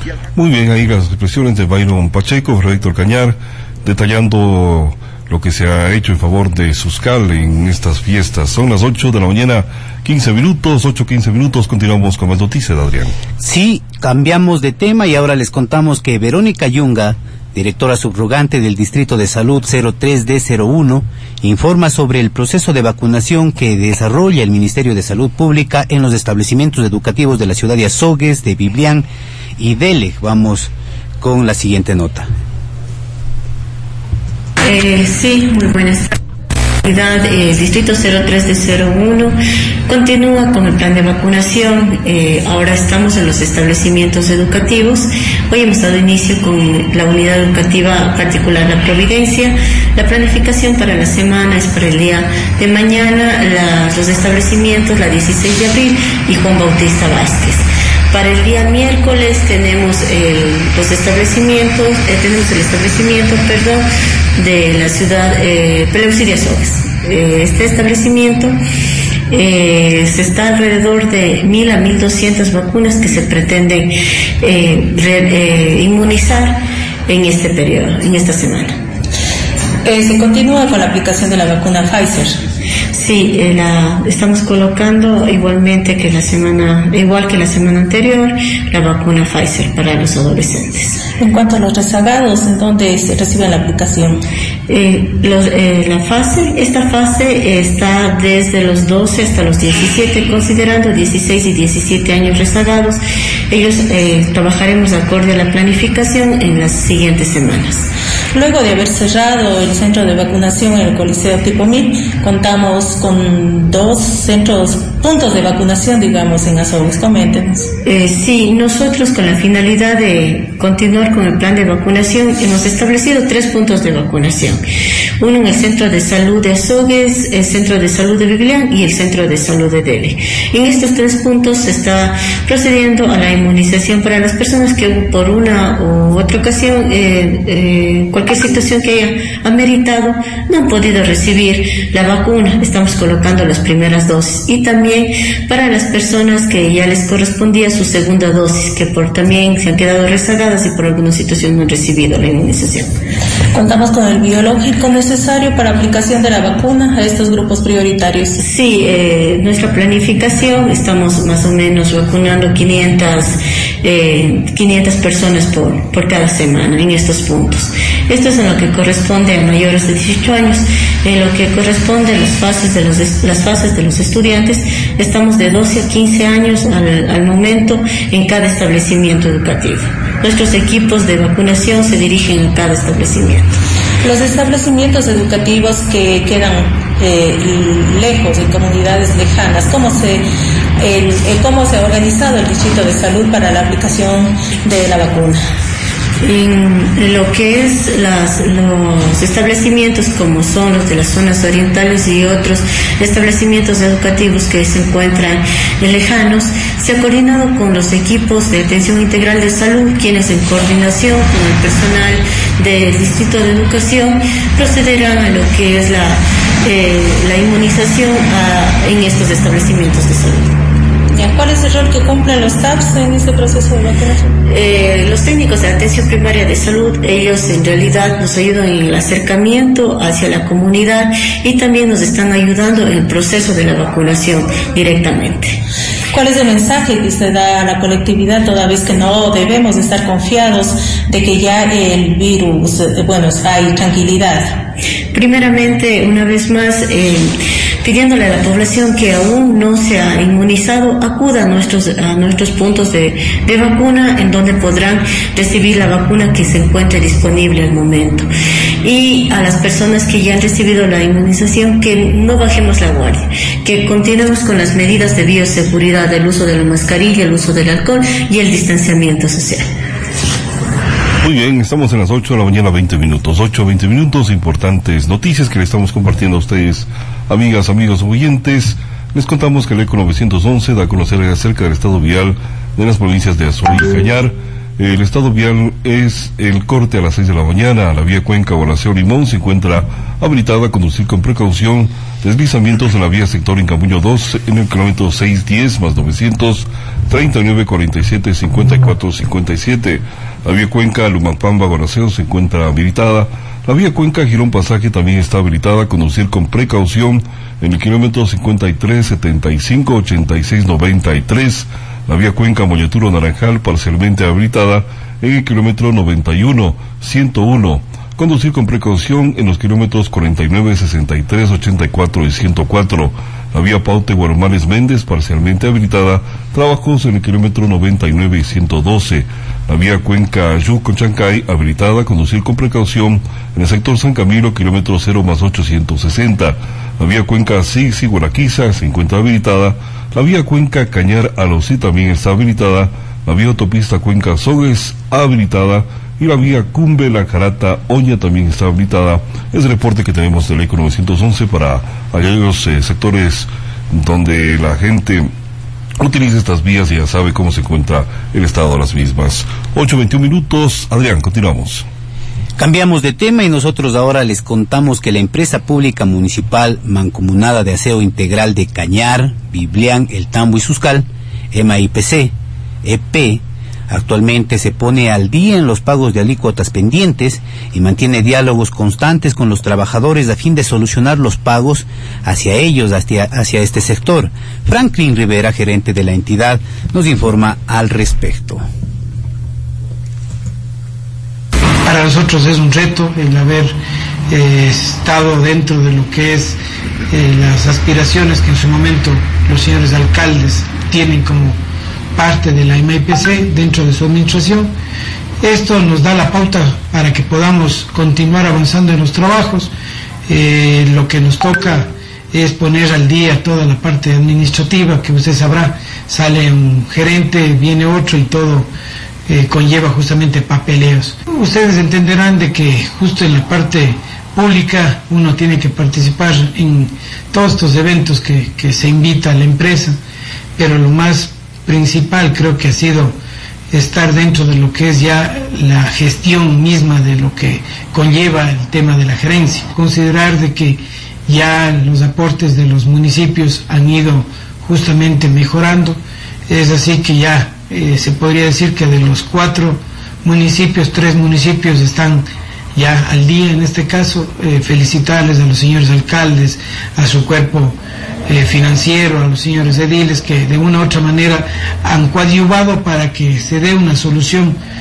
Muy bien, ahí las expresiones de Byron Pacheco, Héctor Cañar, detallando lo que se ha hecho en favor de Suscal en estas fiestas. Son las 8 de la mañana, 15 minutos, 8, 15 minutos. Continuamos con más noticias, Adrián. Sí, cambiamos de tema y ahora les contamos que Verónica Yunga, directora subrogante del Distrito de Salud 03D01, informa sobre el proceso de vacunación que desarrolla el Ministerio de Salud Pública en los establecimientos educativos de la ciudad de Azogues, de Biblián y Dele. Vamos con la siguiente nota. Eh, sí, muy buenas el eh, Distrito 03 de 01 continúa con el plan de vacunación. Eh, ahora estamos en los establecimientos educativos. Hoy hemos dado inicio con la unidad educativa particular La Providencia. La planificación para la semana es para el día de mañana, los establecimientos, la 16 de abril y Juan Bautista Vázquez. Para el día miércoles tenemos los establecimientos, eh, tenemos el establecimiento, perdón, de la ciudad eh, Peleucidia eh, este establecimiento eh, se está alrededor de mil a mil doscientas vacunas que se pretenden eh, inmunizar en este periodo, en esta semana. se continúa con la aplicación de la vacuna Pfizer. Sí, eh, la, estamos colocando igualmente que la semana, igual que la semana anterior, la vacuna Pfizer para los adolescentes. En cuanto a los rezagados, ¿en dónde se recibe la aplicación? Eh, eh, la fase, esta fase está desde los 12 hasta los 17, considerando 16 y 17 años rezagados. Ellos trabajaremos acorde a la planificación en las siguientes semanas. Luego de haber cerrado el centro de vacunación en el Coliseo Tipo 1000, contamos con dos centros, puntos de vacunación, digamos, en Azores. Coméntenos. Eh, sí, nosotros con la finalidad de continuar con el plan de vacunación hemos establecido tres puntos de vacunación. Uno en el Centro de Salud de Azogues, el Centro de Salud de Biblián y el Centro de Salud de Dele. En estos tres puntos se está procediendo a la inmunización para las personas que por una u otra ocasión, eh, eh, cualquier situación que haya ameritado, no han podido recibir la vacuna. Estamos colocando las primeras dosis y también para las personas que ya les correspondía su segunda dosis, que por también se han quedado rezagadas y por alguna situación no han recibido la inmunización. Contamos con el biológico necesario para aplicación de la vacuna a estos grupos prioritarios. Sí, eh, nuestra planificación, estamos más o menos vacunando 500, eh, 500 personas por, por cada semana en estos puntos. Esto es en lo que corresponde a mayores de 18 años. En lo que corresponde a las fases de los, las fases de los estudiantes, estamos de 12 a 15 años al momento en cada establecimiento educativo. Nuestros equipos de vacunación se dirigen a cada establecimiento. Los establecimientos educativos que quedan eh, lejos, en comunidades lejanas, ¿cómo se, el, ¿cómo se ha organizado el Distrito de Salud para la aplicación de la vacuna? en lo que es las, los establecimientos como son los de las zonas orientales y otros establecimientos educativos que se encuentran lejanos, se ha coordinado con los equipos de atención integral de salud, quienes en coordinación con el personal del Distrito de Educación procederán a lo que es la, eh, la inmunización a, en estos establecimientos de salud. ¿Cuál es el rol que cumplen los TAPS en este proceso de vacunación? Eh, los técnicos de atención primaria de salud, ellos en realidad nos ayudan en el acercamiento hacia la comunidad y también nos están ayudando en el proceso de la vacunación directamente. ¿Cuál es el mensaje que usted da a la colectividad toda vez que no debemos estar confiados de que ya el virus, bueno, hay tranquilidad? Primeramente, una vez más, eh, pidiéndole a la población que aún no se ha inmunizado, acuda a nuestros, a nuestros puntos de, de vacuna en donde podrán recibir la vacuna que se encuentre disponible al momento. Y a las personas que ya han recibido la inmunización, que no bajemos la guardia, que continuemos con las medidas de bioseguridad, el uso de la mascarilla, el uso del alcohol y el distanciamiento social. Muy bien, estamos en las 8 de la mañana, 20 minutos. 8, 20 minutos, importantes noticias que le estamos compartiendo a ustedes, amigas, amigos oyentes. Les contamos que el ECO 911 da a conocer acerca del estado vial de las provincias de Azul y Cañar. El estado vial es el corte a las 6 de la mañana. La vía Cuenca o Limón se encuentra habilitada a conducir con precaución. Deslizamientos en la vía sector Incamuño 2 en el kilómetro 610 más 900 39 47 54 57. La vía Cuenca Lumampamba Guanaceo se encuentra habilitada. La vía Cuenca Girón Pasaje también está habilitada a conducir con precaución en el kilómetro 53 75 86 93. La Cuenca Moñeturo Naranjal parcialmente habilitada en el kilómetro 91 101. Conducir con precaución en los kilómetros 49, 63, 84 y 104. La vía Paute Guarumales Méndez parcialmente habilitada. Trabajos en el kilómetro 99 y 112. La vía Cuenca Yuco Chancay habilitada. Conducir con precaución en el sector San Camilo, kilómetro 0 más 860. La vía Cuenca Sixi Guaraquiza se encuentra habilitada. La vía Cuenca Cañar Alosí también está habilitada. La vía autopista Cuenca Sogues habilitada y la vía Cumbe, La Carata, Oña también está habilitada. Es el reporte que tenemos del ECO 911 para aquellos eh, sectores donde la gente utiliza estas vías y ya sabe cómo se encuentra el estado de las mismas. 8.21 minutos. Adrián, continuamos. Cambiamos de tema y nosotros ahora les contamos que la empresa pública municipal mancomunada de aseo integral de Cañar, Biblián, El Tambo y Suscal, MIPC, EP, Actualmente se pone al día en los pagos de alícuotas pendientes y mantiene diálogos constantes con los trabajadores a fin de solucionar los pagos hacia ellos, hacia, este sector. Franklin Rivera, gerente de la entidad, nos informa al respecto. Para nosotros es un reto el haber eh, estado dentro de lo que es eh, las aspiraciones que en su momento los señores alcaldes tienen como parte de la MIPC dentro de su administración. Esto nos da la pauta para que podamos continuar avanzando en los trabajos. Eh, lo que nos toca es poner al día toda la parte administrativa, que usted sabrá, sale un gerente, viene otro y todo eh, conlleva justamente papeleos. Ustedes entenderán de que justo en la parte pública uno tiene que participar en todos estos eventos que, que se invita a la empresa, pero lo más principal creo que ha sido estar dentro de lo que es ya la gestión misma de lo que conlleva el tema de la gerencia. Considerar de que ya los aportes de los municipios han ido justamente mejorando. Es así que ya eh, se podría decir que de los cuatro municipios, tres municipios están ya al día en este caso, eh, felicitarles a los señores alcaldes, a su cuerpo eh, financiero, a los señores ediles que de una u otra manera han coadyuvado para que se dé una solución